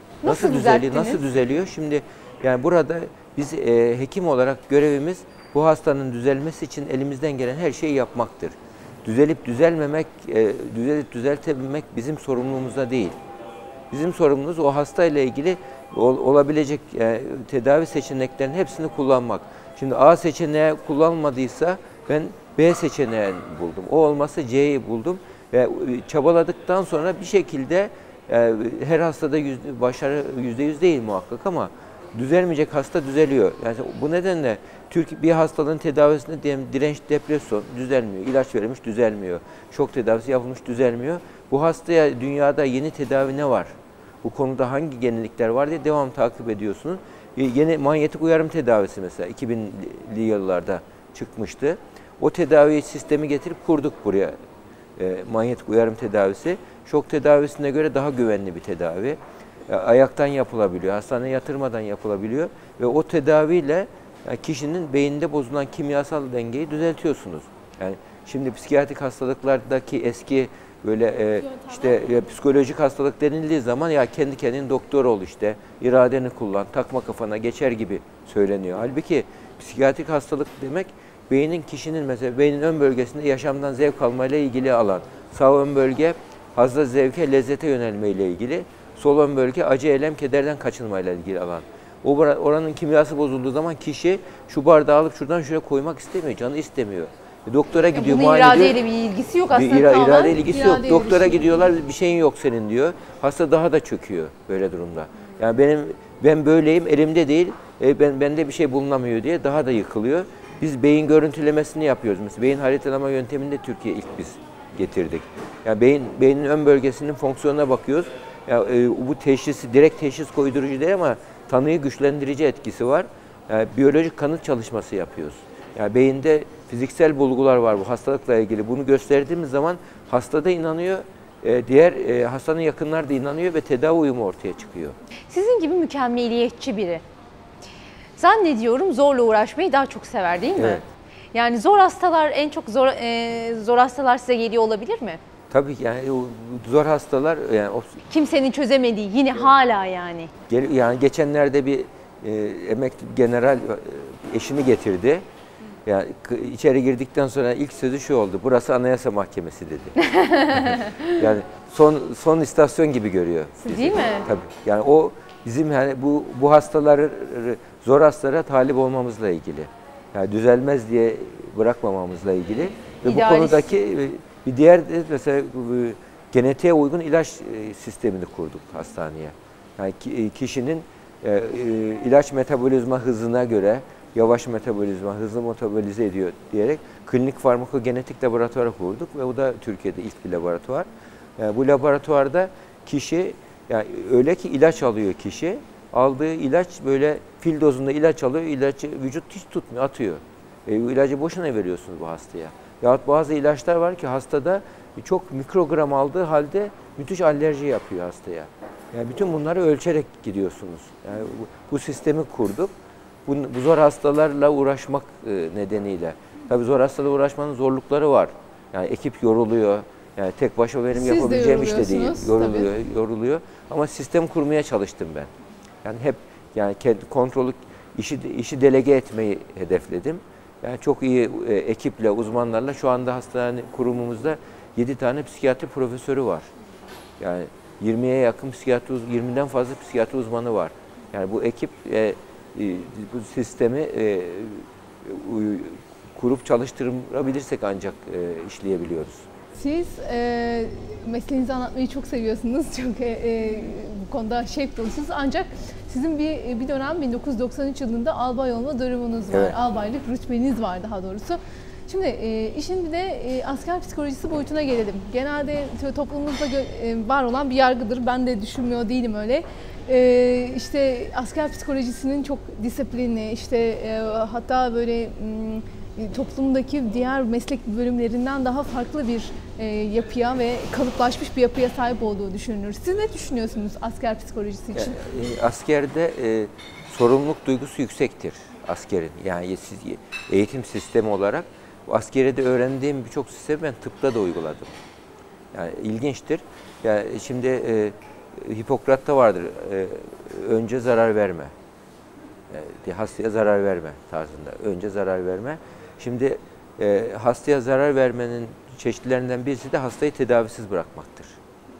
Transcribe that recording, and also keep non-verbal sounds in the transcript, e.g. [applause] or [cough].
Nasıl düzeliyor? düzelttiniz? Nasıl düzeliyor? Şimdi yani burada biz e, hekim olarak görevimiz bu hastanın düzelmesi için elimizden gelen her şeyi yapmaktır. Düzelip düzelmemek, e, düzelip düzeltebilmek bizim sorumluluğumuzda değil. Bizim sorumluluğumuz o hastayla ilgili ol- olabilecek e, tedavi seçeneklerinin hepsini kullanmak. Şimdi A seçeneği kullanmadıysa ben B seçeneğini buldum. O olmazsa C'yi buldum ve e, çabaladıktan sonra bir şekilde e, her hastada yüzde, başarı yüzde yüz değil muhakkak ama düzelmeyecek hasta düzeliyor. Yani bu nedenle Türk bir hastalığın tedavisinde direnç depresyon düzelmiyor. İlaç verilmiş düzelmiyor. Şok tedavisi yapılmış düzelmiyor. Bu hastaya dünyada yeni tedavi ne var? Bu konuda hangi yenilikler var diye devam takip ediyorsunuz. E, yeni manyetik uyarım tedavisi mesela 2000'li yıllarda çıkmıştı. O tedavi sistemi getirip kurduk buraya. E, manyetik uyarım tedavisi. Şok tedavisine göre daha güvenli bir tedavi. E, ayaktan yapılabiliyor, hastaneye yatırmadan yapılabiliyor ve o tedaviyle yani kişinin beyninde bozulan kimyasal dengeyi düzeltiyorsunuz. Yani şimdi psikiyatrik hastalıklardaki eski böyle e, işte e, psikolojik hastalık denildiği zaman ya kendi kendin doktor ol işte, iradeni kullan, takma kafana geçer gibi söyleniyor. Halbuki psikiyatrik hastalık demek beynin kişinin mesela beynin ön bölgesinde yaşamdan zevk almayla ilgili alan. Sağ ön bölge hazda zevke, lezzete yönelmeyle ilgili. Sol ön bölge acı, elem, kederden kaçınmayla ilgili alan. O oranın kimyası bozulduğu zaman kişi şu bardağı alıp şuradan şuraya koymak istemiyor, canı istemiyor. E, doktora gidiyor, Bunun muayene ediyor. iradeyle bir ilgisi yok aslında. Bir ira, tamamen. irade ilgisi yok. irade Doktora ilişki. gidiyorlar bir şeyin yok senin diyor. Hasta daha da çöküyor böyle durumda. Yani benim ben böyleyim elimde değil. E, ben bende bir şey bulunamıyor diye daha da yıkılıyor. Biz beyin görüntülemesini yapıyoruz. Mesela beyin haritalama yöntemini de Türkiye ilk biz getirdik. Yani beyin beynin ön bölgesinin fonksiyonuna bakıyoruz. Ya e, bu teşhisi direkt teşhis koydurucu değil ama tanıyı güçlendirici etkisi var. Yani biyolojik kanıt çalışması yapıyoruz. Yani beyinde fiziksel bulgular var bu hastalıkla ilgili. Bunu gösterdiğimiz zaman hasta da inanıyor, e, diğer e, hastanın yakınları da inanıyor ve tedavi uyumu ortaya çıkıyor. Sizin gibi mükemmeliyetçi biri. Zannediyorum zorla uğraşmayı daha çok sever değil mi? Evet. Yani zor hastalar en çok zor e, zor hastalar size geliyor olabilir mi? Tabii yani o zor hastalar yani o Kimsenin çözemediği yine hala yani. Gel- Yani geçenlerde bir e, emekli general e, eşini getirdi. Yani içeri girdikten sonra ilk sözü şu oldu. Burası Anayasa Mahkemesi dedi. [laughs] yani son son istasyon gibi görüyor. bizi. Değil mi? Tabii. Yani o bizim yani bu bu hastaları zor hastalara talip olmamızla ilgili. Yani düzelmez diye bırakmamamızla ilgili ve bu İdealist. konudaki e, bir diğer de mesela bu genetiğe uygun ilaç e, sistemini kurduk hastaneye. Yani e, kişinin e, e, ilaç metabolizma hızına göre yavaş metabolizma, hızlı metabolize ediyor diyerek klinik farmakogenetik laboratuvarı kurduk ve bu da Türkiye'de ilk bir laboratuvar. Yani bu laboratuvarda kişi yani öyle ki ilaç alıyor kişi. Aldığı ilaç böyle fil dozunda ilaç alıyor. ilacı vücut hiç tutmuyor, atıyor. E, ilacı boşuna veriyorsunuz bu hastaya. Yahut bazı ilaçlar var ki hastada çok mikrogram aldığı halde müthiş alerji yapıyor hastaya. Yani bütün bunları ölçerek gidiyorsunuz. Yani bu, bu sistemi kurduk. Bu, bu zor hastalarla uğraşmak e, nedeniyle. Tabii zor hastalarla uğraşmanın zorlukları var. Yani ekip yoruluyor. Yani tek başıma benim Siz de yapabileceğim iş de değil. Yoruluyor, yoruluyor. Ama sistem kurmaya çalıştım ben. Yani hep yani kendi kontrolü işi işi delege etmeyi hedefledim. Yani çok iyi e, ekiple, uzmanlarla şu anda hastane kurumumuzda 7 tane psikiyatri profesörü var. Yani 20'ye yakın psikiyatri, uz- 20'den fazla psikiyatri uzmanı var. Yani bu ekip e, e, bu sistemi e, kurup çalıştırabilirsek ancak e, işleyebiliyoruz. Siz e, mesleğinizi anlatmayı çok seviyorsunuz. [laughs] Çok e, e, bu konuda şevk dolusunuz. Ancak sizin bir bir dönem 1993 yılında albay olma durumunuz var. Evet. Albaylık rütbeniz var daha doğrusu. Şimdi e, işin bir de e, asker psikolojisi boyutuna gelelim. Genelde toplumumuzda e, var olan bir yargıdır. Ben de düşünmüyor değilim öyle. E, işte asker psikolojisinin çok disiplinli, işte e, hatta böyle m, toplumdaki diğer meslek bölümlerinden daha farklı bir e, yapıya ve kalıplaşmış bir yapıya sahip olduğu düşünülür. Siz ne düşünüyorsunuz asker psikolojisi için? E, askerde e, sorumluluk duygusu yüksektir askerin. Yani siz eğitim sistemi olarak bu askeriyede öğrendiğim birçok sistemi ben tıpta da uyguladım. Yani ilginçtir. Yani şimdi e, Hipokrat'ta vardır. e, önce zarar verme. E, hastaya zarar verme tarzında. Önce zarar verme. Şimdi e, hastaya zarar vermenin çeşitlerinden birisi de hastayı tedavisiz bırakmaktır.